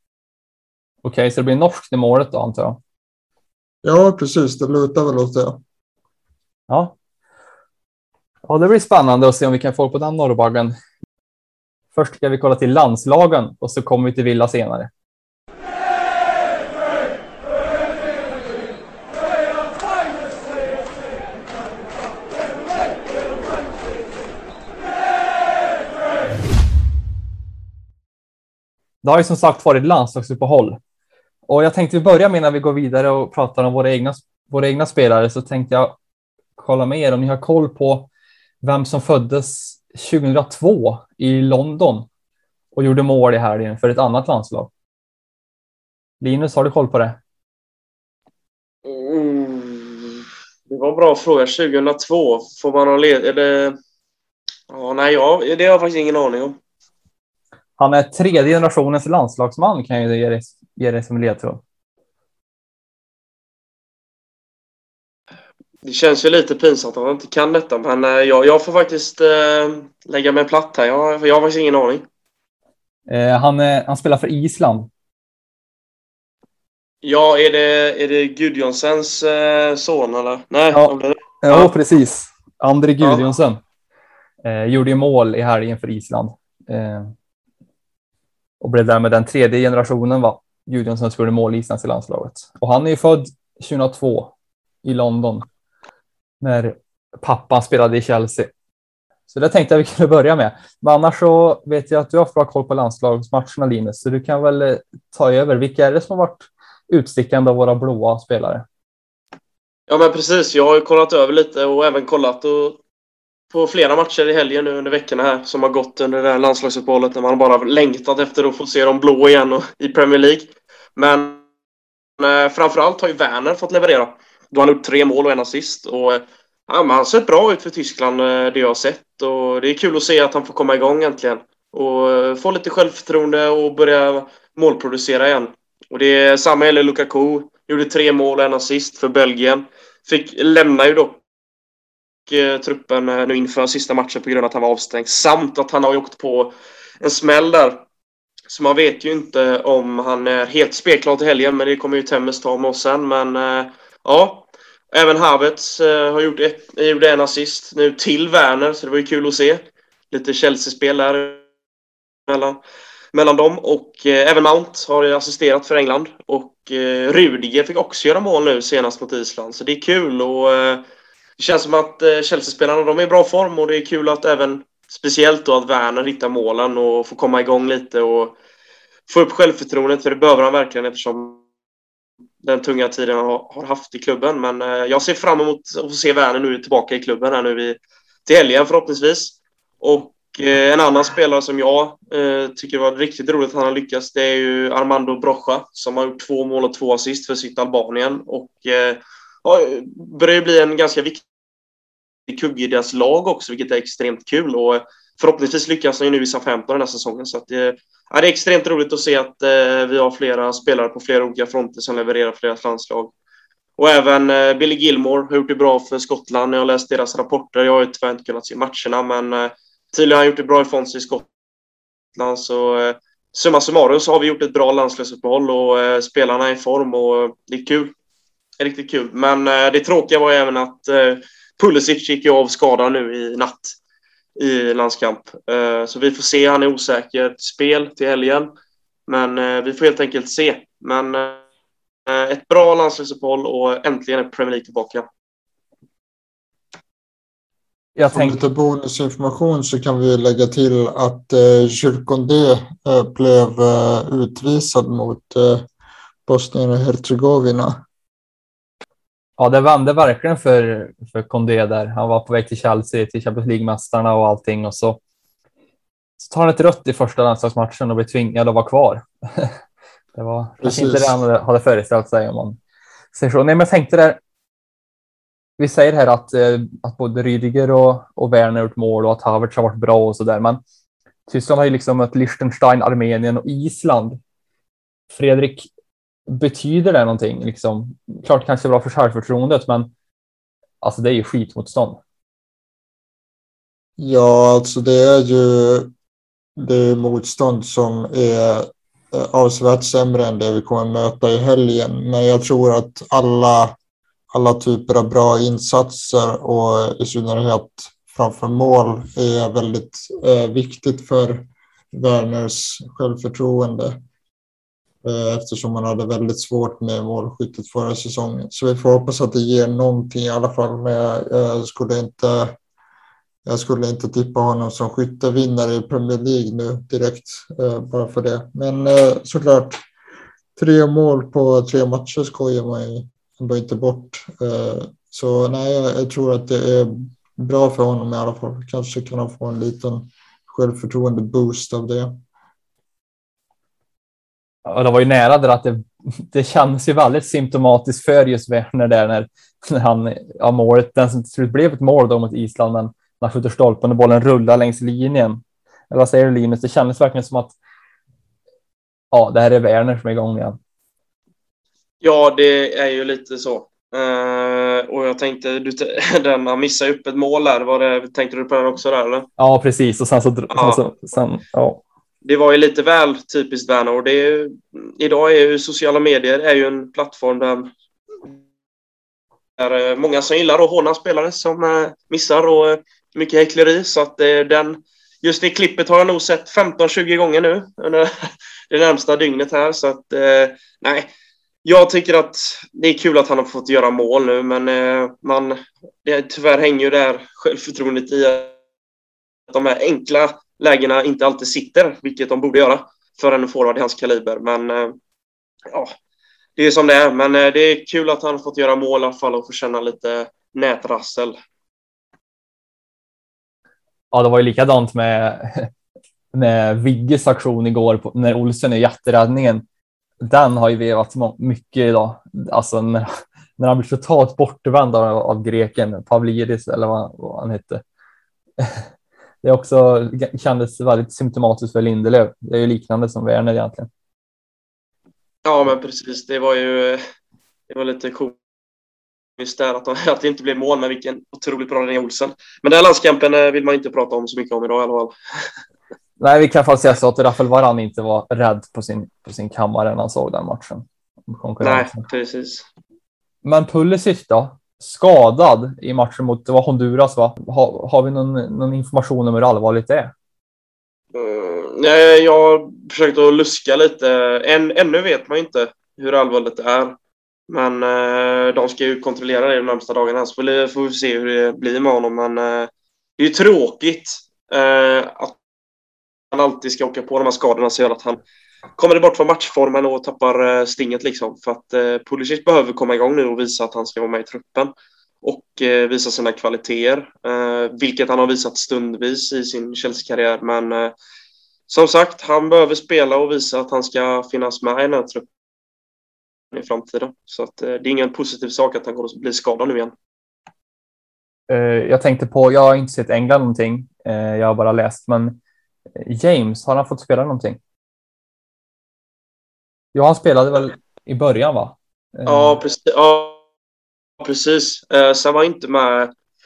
okay, så det blir norskt i målet då antar jag? Ja, precis. Det lutar väl åt det. Ja. Ja, det blir spännande att se om vi kan få på den norrbaggen. Först ska vi kolla till landslagen och så kommer vi till Villa senare. Det har ju som sagt varit landslagsuppehåll och jag tänkte börja med när vi går vidare och pratar om våra egna, våra egna spelare så tänkte jag kolla med er om ni har koll på vem som föddes 2002 i London och gjorde mål i helgen för ett annat landslag. Linus, har du koll på det? Mm, det var en bra fråga. 2002, får man ha led... Det... Ja, nej, ja, det har jag faktiskt ingen aning om. Han är tredje generationens landslagsman kan jag ge dig, ge dig som ledtråd. Det känns ju lite pinsamt att han inte kan detta, men eh, jag, jag får faktiskt äh, lägga mig platt här. Jag, jag har faktiskt ingen aning. Eh, han, han spelar för Island. Ja, är det, är det Gudjonsens eh, son eller? Nej, ja, det? ja, precis. André Gudjonsen. Ja. Eh, gjorde ju mål i helgen för Island. Eh, och blev därmed den tredje generationen va? Gudjonsson som gjorde mål i isländska landslaget. Och han är ju född 2002 i London när pappan spelade i Chelsea. Så det tänkte jag vi kunde börja med. Men annars så vet jag att du har haft bra koll på landslagsmatcherna Linus, så du kan väl eh, ta över. Vilka är det som har varit utstickande av våra blåa spelare? Ja men precis, jag har ju kollat över lite och även kollat och på flera matcher i helgen nu under veckorna här som har gått under det här landslagsuppehållet när man bara längtat efter att få se dem blå igen och, i Premier League. Men eh, framförallt har ju Werner fått leverera. Då har han gjort tre mål och en assist. Och, eh, ja, han ser bra ut för Tyskland, eh, det jag har sett. Och det är kul att se att han får komma igång äntligen. Och eh, få lite självförtroende och börja målproducera igen. Och det är samma gäller Lukaku. Gjorde tre mål och en assist för Belgien. Fick, lämna ju dock eh, truppen nu inför sista matchen på grund av att han var avstängd. Samt att han har åkt på en smäll där. Så man vet ju inte om han är helt spelklar till helgen, men det kommer ju Temmes ta med oss sen. Men ja, även Havertz eh, har gjort, ett, gjorde en assist nu till Werner, så det var ju kul att se. Lite Chelsea-spel där mellan, mellan dem. Och eh, även Mount har assisterat för England. Och eh, Rudiger fick också göra mål nu senast mot Island, så det är kul. och det känns som att eh, Chelsea-spelarna de är i bra form och det är kul att även speciellt då att Werner hittar målen och får komma igång lite och få upp självförtroendet för det behöver han verkligen eftersom den tunga tiden han har haft i klubben. Men eh, jag ser fram emot att få se Werner nu tillbaka i klubben här nu till helgen förhoppningsvis. Och eh, en annan spelare som jag eh, tycker var riktigt roligt att han har lyckats det är ju Armando Brocha som har gjort två mål och två assist för sitt Albanien och ja, börjar bli en ganska viktig kugge i deras lag också, vilket är extremt kul. Och förhoppningsvis lyckas han ju nu i Southampton den här säsongen. Så att det, ja, det är extremt roligt att se att eh, vi har flera spelare på flera olika fronter som levererar för deras landslag. Och även eh, Billy Gilmore har gjort det bra för Skottland. Jag har läst deras rapporter. Jag har ju tyvärr inte kunnat se matcherna, men eh, tydligen har han gjort det bra ifrån sig i Skottland. Så eh, summa summarum så har vi gjort ett bra landslagsuppehåll och eh, spelarna är i form och det är kul. Det är riktigt kul. Men eh, det tråkiga var även att eh, Pulisic gick ju av skada nu i natt i landskamp. Eh, så vi får se. Han är osäker till spel till helgen. Men eh, vi får helt enkelt se. Men eh, ett bra landslagsuppehåll och äntligen är Premier League tillbaka. Jag Som tänkte, lite bonusinformation så kan vi lägga till att eh, Kyrkondé eh, blev eh, utvisad mot eh, Bosnien och Herzegovina. Ja, det vände verkligen för, för Condé där. Han var på väg till Chelsea, till Champions League-mästarna och allting och så, så tar han ett rött i första landslagsmatchen och blir tvingad att vara kvar. det var kanske inte det han hade- hade föreställt sig om man säger så. Nej, men jag tänkte där. Vi säger här att, eh, att både Rydiger och, och Werner har gjort mål och att Havertz har varit bra och så där, men Tyskland har ju liksom mött Liechtenstein, Armenien och Island. Fredrik, betyder det någonting? Liksom, klart kanske bra för självförtroendet, men alltså det är ju skitmotstånd. Ja, alltså det är ju det är motstånd som är eh, avsevärt sämre än det vi kommer möta i helgen. Men jag tror att alla, alla typer av bra insatser och i synnerhet framför mål är väldigt eh, viktigt för Werners självförtroende. Eh, eftersom han hade väldigt svårt med målskyttet förra säsongen. Så vi får hoppas att det ger någonting i alla fall. Men eh, jag, skulle inte jag skulle inte tippa honom som skyttevinnare i Premier League nu direkt, eh, bara för det. Men såklart, tre mål på tre matcher skojar man ju ändå inte bort. Så nej, jag tror att det är bra för honom i alla fall. Kanske kan han få en liten självförtroende-boost av det. Och det var ju nära där att det, det kändes ju väldigt symptomatiskt för just Werner där när, när han, ja målet, den som till slut blev ett mål då mot Island, men när han skjuter stolpen och bollen rullar längs linjen. Eller vad säger du Linus? Det kändes verkligen som att ja, det här är Werner som är igång igen. Ja, det är ju lite så. Eh, och jag tänkte, du, den, han missade upp ett mål där. Var det, tänkte du på den också där eller? Ja, precis. Och sen så, Ja. sen, så sen, ja. Det var ju lite väl typiskt Werner och det är ju, idag är ju sociala medier är ju en plattform där där eh, många som gillar att håna spelare som eh, missar och eh, mycket häckleri. Så att den just det klippet har jag nog sett 15-20 gånger nu under det närmsta dygnet här. Så att nej. Jag tycker att det är kul att han har fått göra mål nu men man det, tyvärr hänger ju där självförtroendet i att de här enkla lägena inte alltid sitter, vilket de borde göra för en forward i hans kaliber. Men eh, ja, det är som det är. Men eh, det är kul att han fått göra mål i alla fall och få känna lite nätrassel. ja, det var ju likadant med, med Vigges aktion igår på, när Olsen är jätteräddningen. Den har ju vevat mycket idag. Alltså när, när han blir totalt bortvänd av, av greken Pavlidis eller vad, vad han hette. Det är också kändes väldigt symptomatiskt för Lindelöf. Det är ju liknande som Werner egentligen. Ja, men precis. Det var ju det var lite komiskt där att, de, att det inte blev mål, men vilken otroligt bra René Olsen. Men den här landskampen eh, vill man inte prata om så mycket om idag i alla fall. Nej, vi kan i alla fall säga så att Rafael Varan inte var rädd på sin, på sin kammare när han såg den matchen. Nej, precis. Men Pulisic då? Skadad i matchen mot det var Honduras, va? Har, har vi någon, någon information om hur allvarligt det är? Mm, nej, jag har försökt att luska lite. Än, ännu vet man inte hur allvarligt det är. Men eh, de ska ju kontrollera det de närmsta dagarna, så får vi, får vi se hur det blir med honom. Men eh, det är ju tråkigt eh, att han alltid ska åka på de här skadorna som gör att han kommer det bort från matchformen och tappar eh, stinget liksom. För att eh, Pulisic behöver komma igång nu och visa att han ska vara med i truppen och eh, visa sina kvaliteter, eh, vilket han har visat stundvis i sin Chelsea-karriär. Men eh, som sagt, han behöver spela och visa att han ska finnas med i den här truppen i framtiden. Så att, eh, det är ingen positiv sak att han kommer att blir skadad nu igen. Eh, jag tänkte på, jag har inte sett England någonting, eh, jag har bara läst, men James, har han fått spela någonting? Ja, han spelade väl i början va? Eh, ja, precis. Ja, precis. Eh, sen var jag inte med